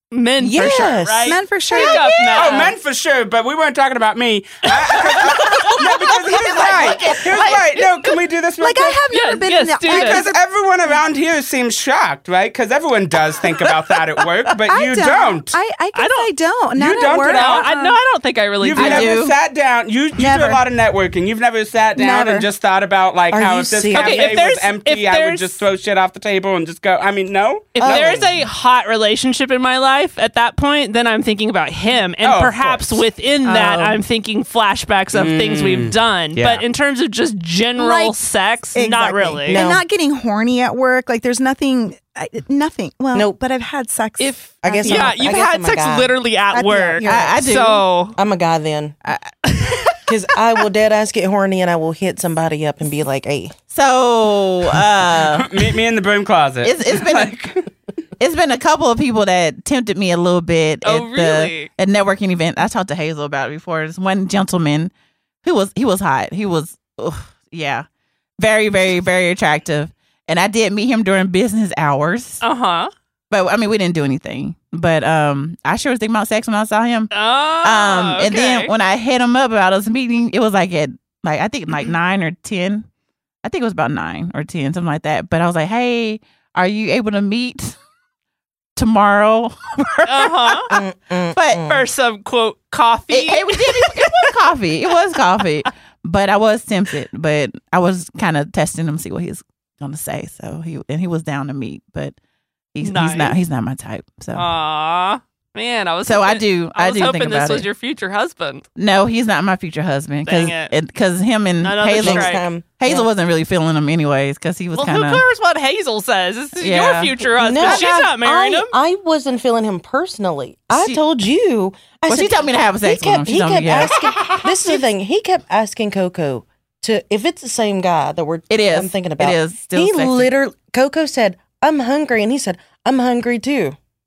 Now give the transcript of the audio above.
Men for sure, Yes. right? Men for sure. Pick up Oh, men. men for sure, but we weren't talking about me. I- Oh I- no, because here's why. Here's why. No, can we do this? real Like I quick? have never Yes, been yes, in do the this. Because everyone around here seems shocked, right? Because everyone does think about that at work, but I you don't. don't. I, I guess I don't- don't. Not don't at at work. Uh-uh. all? I, no, I don't think I really You've do. never do. sat down. You, you do a Never. lot of networking. You've never sat down Never. and just thought about like Are how you if this serious? cafe Okay, if was there's- empty, if I would there's- Uh, just throw shit off the table and just go. I mean, no. If there's a hot relationship in my life at that point, then I'm thinking about him. And Oh, of perhaps course. Oh. Mm. within that, I'm thinking flashbacks of things we've done. yeah. But in terms of just general Like- sex, not Exactly. really. And No. not getting horny at work. Like there's nothing, I, nothing. Well, Nope. But I've had sex. If I guess. yeah, I'm a, I you've guess had I'm a sex guy. literally at At the- work. you're right. I do. So I'm a guy then. Because I will dead ass get horny and I will hit somebody up and be like, hey. so. Uh, Meet me in the broom closet. it's, it's been a, it's been a couple of people that tempted me a little bit Oh, at really? the at networking event. I talked to Hazel about it before. This one gentleman who was he was hot. He was ugh, yeah, very very very attractive. And I did meet him during business hours, uh huh. but I mean we didn't do anything. But um, I sure was thinking about sex when I saw him. Oh, Um, and then okay. when I hit him up about us meeting, it was like at like I think like nine or ten. I think it was about nine or ten, something like that. But I was like, "Hey, are you able to meet tomorrow?" uh-huh. mm, mm, Uh, But mm. for some quote coffee. it, it, was- it was coffee. It was coffee. But I was tempted. But I was kind of testing him, see what he's gonna say. So he and he was down to meet, but he's, Nice. he's not he's not my type. So Aw, man, I was so I hoping- do I, I was do hoping think this about was it. your future husband. no, he's not my future husband because Dang it. because him and Another Hazel strike. Next time. Hazel wasn't really feeling him anyways because he was Well, kind who of. cares what Hazel says? This is your Yeah. future husband. She's not marrying I, him. I wasn't feeling him personally. I She- told you. I Well, she told me to have sex he with kept, him. She he told me, kept yeah. asking. This is the thing. He kept asking Coco to if it's the same guy that we're. It is. I'm thinking about. It is still he sexy. literally. Coco said, "I'm hungry," and he said, "I'm hungry too."